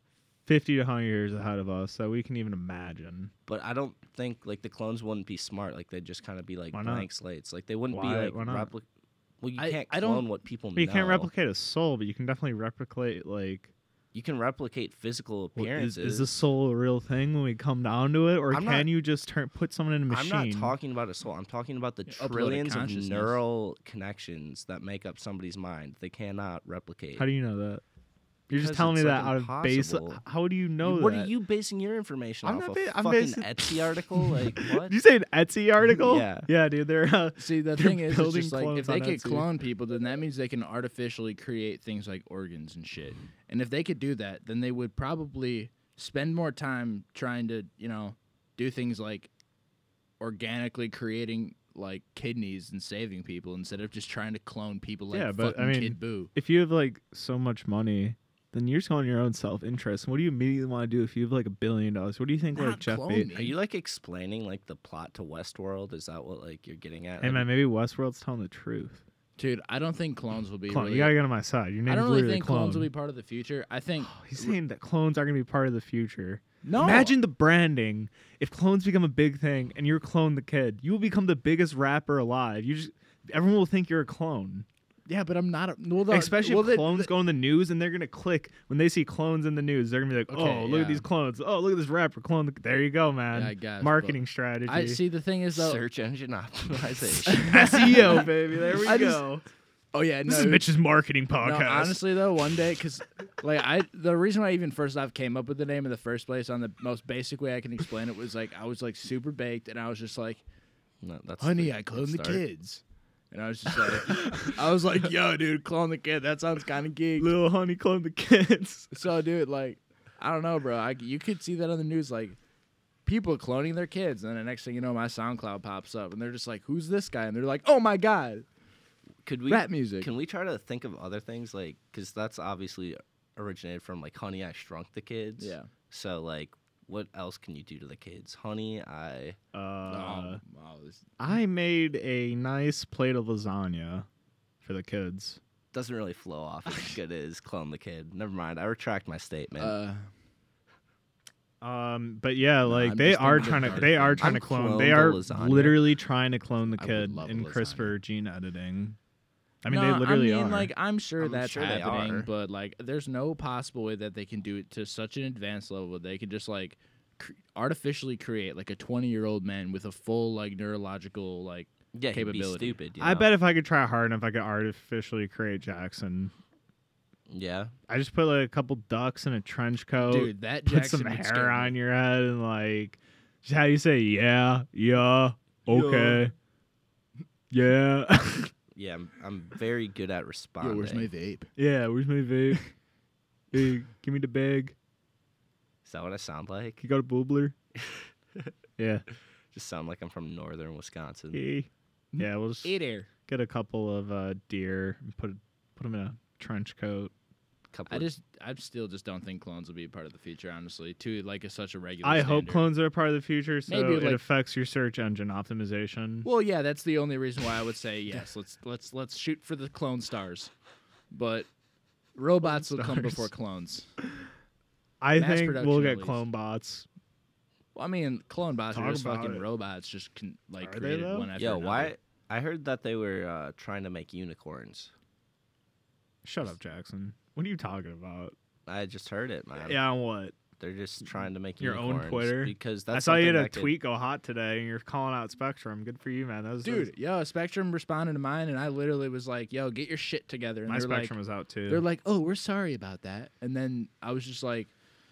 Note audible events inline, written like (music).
Fifty to hundred years ahead of us, that we can even imagine. But I don't think like the clones wouldn't be smart. Like they'd just kind of be like Why not? blank slates. Like they wouldn't Why- be like why not? repli- Well, you I- can't I clone don't- what people Well, you know. can't replicate a soul, but you can definitely replicate like You can replicate physical Well, appearances. Is, is the soul a real thing when we come down to it, or I'm can not- you just turn put someone in a machine? I'm not talking about a soul. I'm talking about the Yeah, uploaded trillions of consciousness. neural connections that make up somebody's mind. They cannot replicate. How do you know that? You're Because just telling me it's, that like, out of base. impossible. How do you know what that? are you basing your information I'm off not of? ba- I'm fucking basing- (laughs) Etsy article? Like what? Did you say an Etsy article? Yeah. yeah, dude. They're uh, See, the They're thing is, it's building just like clones if they on could Etsy. clone people, then that means they can artificially create things like organs and shit. And if they could do that, then they would probably spend more time trying to, you know, do things like organically creating like kidneys and saving people instead of just trying to clone people like Yeah, but, I fucking mean, Kid Boo. if you have like so much money, then you're just going your own self interest. What do you immediately want to do if you have like a billion dollars? What do you think like Not Jeff clone Bezos? me. Are you like explaining like the plot to Westworld? Is that what like you're getting at? Hey I man, maybe Westworld's telling the truth. Dude, I don't think clones will be Clone, really you gotta get on my side. Your I name's don't really literally think clone. clones will be part of the future. I think He's saying that clones are gonna be part of the future. no. Imagine the branding. If clones become a big thing and you're clone the kid, you will become the biggest rapper alive. You just everyone will think you're a clone. (sighs) Yeah, but I'm not a, well, the, Especially well, if the- clones go in the news and they're gonna click when they see clones in the news. They're gonna be like, Okay, "Oh, look yeah. at these clones! Oh, look at this rapper clone!" The... There you go, man. I guess, but Marketing strategy, (laughs) I see the thing is though Search (laughs) engine optimization. SEO, E baby. There we I just- go. Oh yeah, no, This is it- Mitch's marketing No, podcast. honestly though, one day because like I, the reason why I even first off came up with the name in the first place on the most basic way I can explain it was like I was like super baked and I was just like, no, that's honey, the- I good cloned the start. kids, and I was just like, (laughs) I was like, yo, dude, clone the kid. That sounds kind of geek. little honey clone the (laughs) kids. So, dude, like, I don't know, bro. I, you could see that on the news, like. People cloning their kids, and then the next thing you know, my SoundCloud pops up, and they're just like, "Who's this guy?" And they're like, "Oh my god!" Could we rap music. Can we try to think of other things like because that's obviously originated from like Honey I Shrunk the Kids. Yeah. So like, what else can you do to the kids? Honey, I Uh, oh, wow, this- I made a nice plate of lasagna for the kids. doesn't really flow off (laughs) as good as clone the kid. Never mind. I retract my statement. uh, Um, but yeah, like I'm they just are thinking trying of to Darth they are Vader. trying I'm to clone. cloned They a are lasagna. literally trying to clone the I would kid love a in lasagna. CRISPR gene editing. I mean, No, they literally I mean, are. like, I'm sure I'm that's sure they happening, are. but like, there's no possible way that they can do it to such an advanced level that they can just like cr- artificially create like a 20 year old man with a full like neurological like. yeah, he'd be capability. stupid. you I know? bet if I could try hard enough, I could artificially create Jackson. Yeah. I just put like a couple ducks in a trench coat, dude, that Oh, put Jackson some would hair scare me. on your head, and like, just how you say, yeah, yeah, okay, yeah, (laughs) Yeah, I'm, I'm very good at responding. Yo, where's my vape? yeah. Where's my vape? hey, give me the bag. Is that what I sound like? You got a bubbler? yeah. Just sound like I'm from northern Wisconsin. Yeah, we'll just Hey there. get a couple of uh, deer and put put them in a trench coat. Couple I of- just, I still just don't think clones will be a part of the future, honestly. To like, a, such a regular. I hope standard. clones are a part of the future, so Maybe, it like- affects your search engine optimization. Well, yeah, that's the only reason why I would say yes. Let's let's let's shoot for the clone stars, but robots will come stars. before clones. I mass think production, we'll at get least. clone bots. Well, I mean, clone bots Talk are just about fucking it. robots, just con- like Are they, created though? one after Yo, another. why? I heard that they were uh, trying to make unicorns. Shut up, Jackson. What are you talking about? I just heard it, man. yeah, on what? They're just trying to make Your own unicorns Twitter? because that's I saw you had something a that could- tweet go hot today, and you're calling out Spectrum. Good for you, man. That was Dude, yo, Spectrum responded to mine, and I literally was like, "Yo, get your shit together." And my they're Spectrum was like, out too. they're like, "Oh, we're sorry about that." And then I was just like,